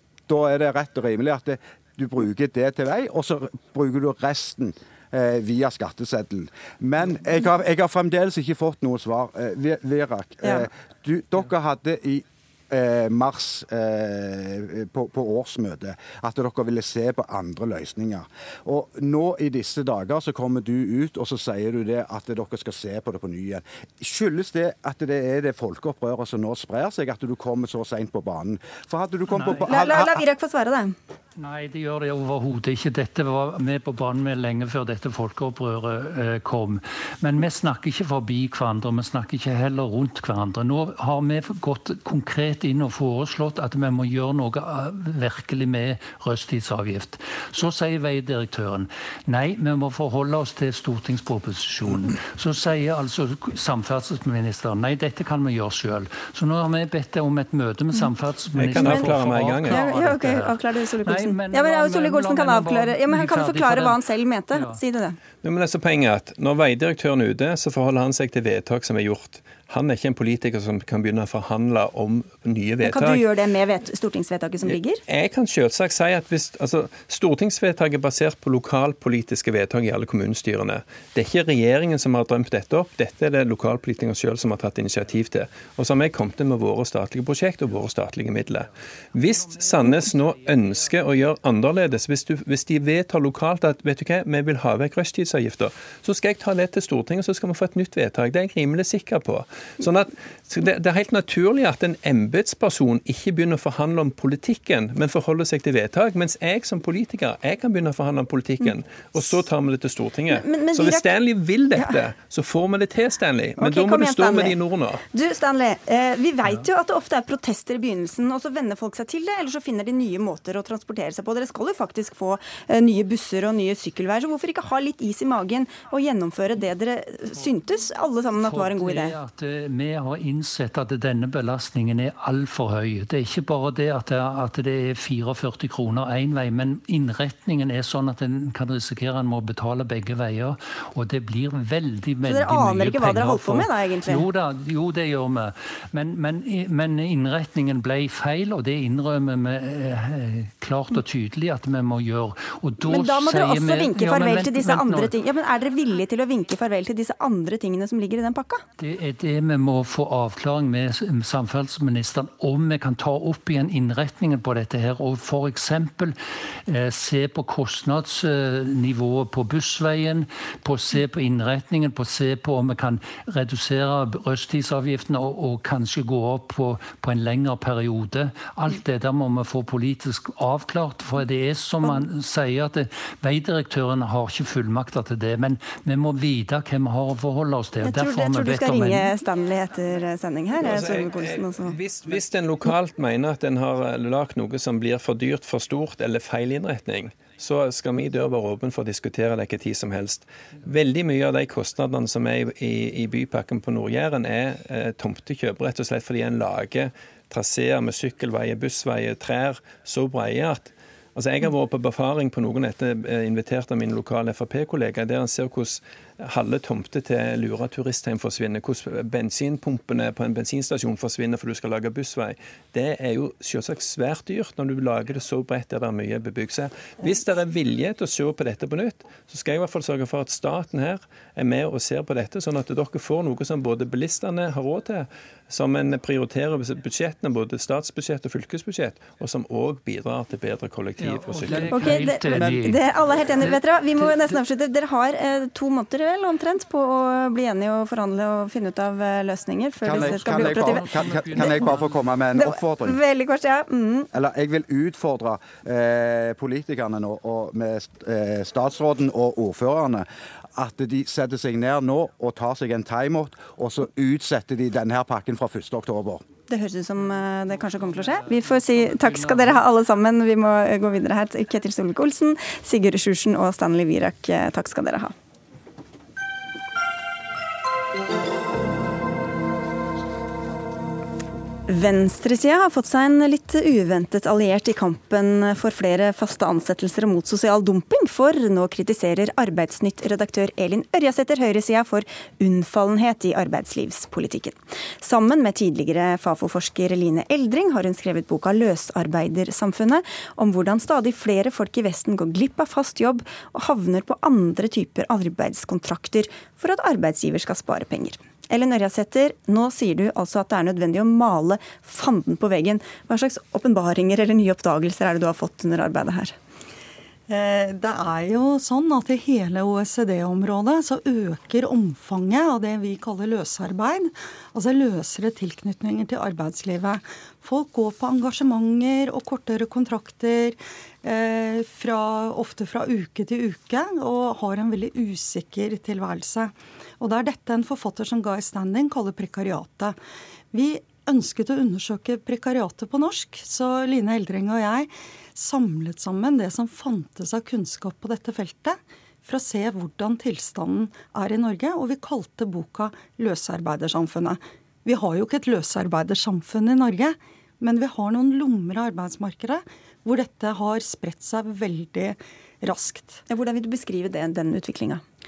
da er det rett og rimelig at det, du bruker det til vei, og så bruker du resten eh, via skatteseddelen. Men jeg har, jeg har, fremdeles ikke fått noe svar. Eh, Virak, eh, du, dere hadde i mars eh, på, på, årsmøtet at dere ville se på andre løsninger. Og Nå i disse dager så kommer du ut og så sier du det at dere skal se på det på ny igjen. Skyldes det at det er det folkeopprøret som nå sprer seg, at du kommer så seint på banen? For hadde du kommet på... La, la, la Virak få svare, det. Nei, det gjør det overhodet ikke. Dette var vi på banen med lenge før dette folkeopprøret eh, kom. Men vi snakker ikke forbi hverandre, vi snakker ikke heller rundt hverandre. Nå har vi gått konkret inn og foreslått at vi må gjøre noe eh, virkelig med rushtidsavgift. Så sier veidirektøren nei, vi må forholde oss til stortingsproposisjonen. Så sier altså samferdselsministeren nei, dette kan vi gjøre sjøl. Så nå har vi bedt om et møte med samferdselsministeren. Jeg kan avklare meg en gang. Ja, ja, okay, avklare det, Olsen. Men, ja, men Solvik-Olsen kan avklare ja, men Han kan forklare hva han selv mente. Si det, det. Ja, men det er så poenget at Når veidirektøren er ute, så forholder han seg til vedtak som er gjort. Han er ikke en politiker som kan begynne å forhandle om nye vedtak. Men kan du gjøre det med stortingsvedtaket som ligger? Jeg kan selvsagt si at hvis, altså, Stortingsvedtaket er basert på lokalpolitiske vedtak i alle kommunestyrene. Det er ikke regjeringen som har drømt dette opp, dette er det lokalpolitikerne selv som har tatt initiativ til. Og så har vi kommet med våre statlige prosjekt og våre statlige midler. Hvis Sandnes nå ønsker å gjøre annerledes, hvis, du, hvis de vedtar lokalt at vet du hva, vi vil ha vekk rushtidsavgifta, så skal jeg ta det til Stortinget, så skal vi få et nytt vedtak. Det er jeg rimelig sikker på. Sånn at det, det er helt naturlig at en embetsperson ikke begynner å forhandle om politikken, men forholder seg til vedtak. Mens jeg som politiker jeg kan begynne å forhandle om politikken, og så tar vi det til Stortinget. Men, men, så hvis Stanley vil dette, ja. så får vi det til, Stanley. Men okay, da må du stå Stanley. med dine ord nå. Du, Stanley, eh, vi vet jo at det ofte er protester i begynnelsen, og så venner folk seg til det, eller så finner de nye måter å transportere seg på. Dere skal jo faktisk få eh, nye busser og nye sykkelveier, så hvorfor ikke ha litt is i magen og gjennomføre det dere syntes alle sammen at var en god idé? At, eh, vi har innsett at denne belastningen er altfor høy. Det er ikke bare det at det, at det er 44 kroner én vei, men innretningen er sånn at en kan risikere en må betale begge veier. Og det blir veldig, veldig mye penger. Så dere aner ikke hva dere holdt på med da, egentlig? Jo da, jo, det gjør vi. Men, men, men innretningen ble feil, og det innrømmer vi eh, klart og tydelig at vi må gjøre. Da men da må dere også vi, vinke farvel ja, men, til disse andre tingene. Ja, men er dere villige til å vinke farvel til disse andre tingene som ligger i den pakka? Det er det vi må få avklaring med samferdselsministeren om vi kan ta opp igjen innretningen på dette her, og f.eks. Eh, se på kostnadsnivået på bussveien, på se på innretningen, på se på om vi kan redusere rushtidsavgiftene og, og, kanskje gå opp på, på, en lengre periode. Alt det der må vi få politisk avklart. For det er som man sier, at veidirektøren har ikke fullmakter til det. Men vi må vite hva vi har å forholde oss til. Jeg tror, jeg tror du skal ringe Stanley etter sending her. Altså, jeg, hvis, hvis en lokalt mener at en har lagd noe som blir for dyrt, for stort eller feil innretning, så skal min dør være åpen for å diskutere det ikke tid som helst. Veldig mye av de kostnadene som er i, i bypakken på Nord-Jæren, er eh, tomtekjøp, rett og slett fordi en lager traseer med sykkelveier, bussveier, trær så brede at Altså, Jeg har vært på befaring på noen etter eh, invitert av min lokale Frp-kollega, der en ser hvordan halve tomter til Lura turistheim forsvinner, hvordan bensinpumpene på en bensinstasjon forsvinner for du skal lage bussvei. Det er jo selvsagt svært dyrt når du lager det så bredt der det er mye bebyggelse. Hvis det er vilje til å se på dette på nytt, så skal jeg i hvert fall sørge for at staten her er med og ser på dette, sånn at dere får noe som både bilistene har råd til, som en prioriterer budsjettene, både statsbudsjett og fylkesbudsjett, og som òg bidrar til bedre kollektiv og sykkel. Okay, det, det, alle er helt enige. Vet dere, vi må nesten avslutte. Dere har eh, to måneder vel omtrent på å bli enige og forhandle og finne ut av eh, løsninger før kan disse skal bli operative. Bare, kan, kan, jeg bare få komme med en oppfordring? Veldig kort, ja. Mm. Eller jeg vil utfordre eh, politikerne nå, og med eh, statsråden og ordførerne at de setter seg ned nå og tar seg en timeout, og så utsetter de denne her pakken fra 1.10. Det høres ut som eh, det kanskje kommer til å skje. Vi får si takk skal dere ha alle sammen. Vi må gå videre her. Ketil Solvik-Olsen, Sigurd Sjursen og Stanley Wirak, takk skal dere ha. Venstresida har fått seg en litt uventet alliert i kampen for flere faste ansettelser og mot sosial dumping, for nå kritiserer Arbeidsnytt-redaktør Elin Ørjasæter høyresida for unnfallenhet i arbeidslivspolitikken. Sammen med tidligere Fafo-forsker Line Eldring har hun skrevet boka 'Løsarbeidersamfunnet', om hvordan stadig flere folk i Vesten går glipp av fast jobb og havner på andre typer arbeidskontrakter for at arbeidsgiver skal spare penger. Ellen Ørjasæter, nå sier du altså at det er nødvendig å male fanden på veggen. Hva slags åpenbaringer eller nye oppdagelser er det du har fått under arbeidet her? Eh, det er jo sånn at i hele OECD-området så øker omfanget av det vi kaller løsarbeid. Altså løsere tilknytninger til arbeidslivet. Folk går på engasjementer og kortere kontrakter. Eh, fra, ofte fra uke til uke, og har en veldig usikker tilværelse. Og det er dette en forfatter som Guy Standing kaller prekariatet. Vi ønsket å undersøke prekariatet på norsk, så Line Eldring og jeg samlet sammen det som fantes av kunnskap på dette feltet, for å se hvordan tilstanden er i Norge, og vi kalte boka 'Løsarbeidersamfunnet'. Vi har jo ikke et løsarbeidersamfunn i Norge, men vi har noen lommer av arbeidsmarkedet hvor dette har spredt seg veldig raskt. Hvordan vil du beskrive det, den utviklinga?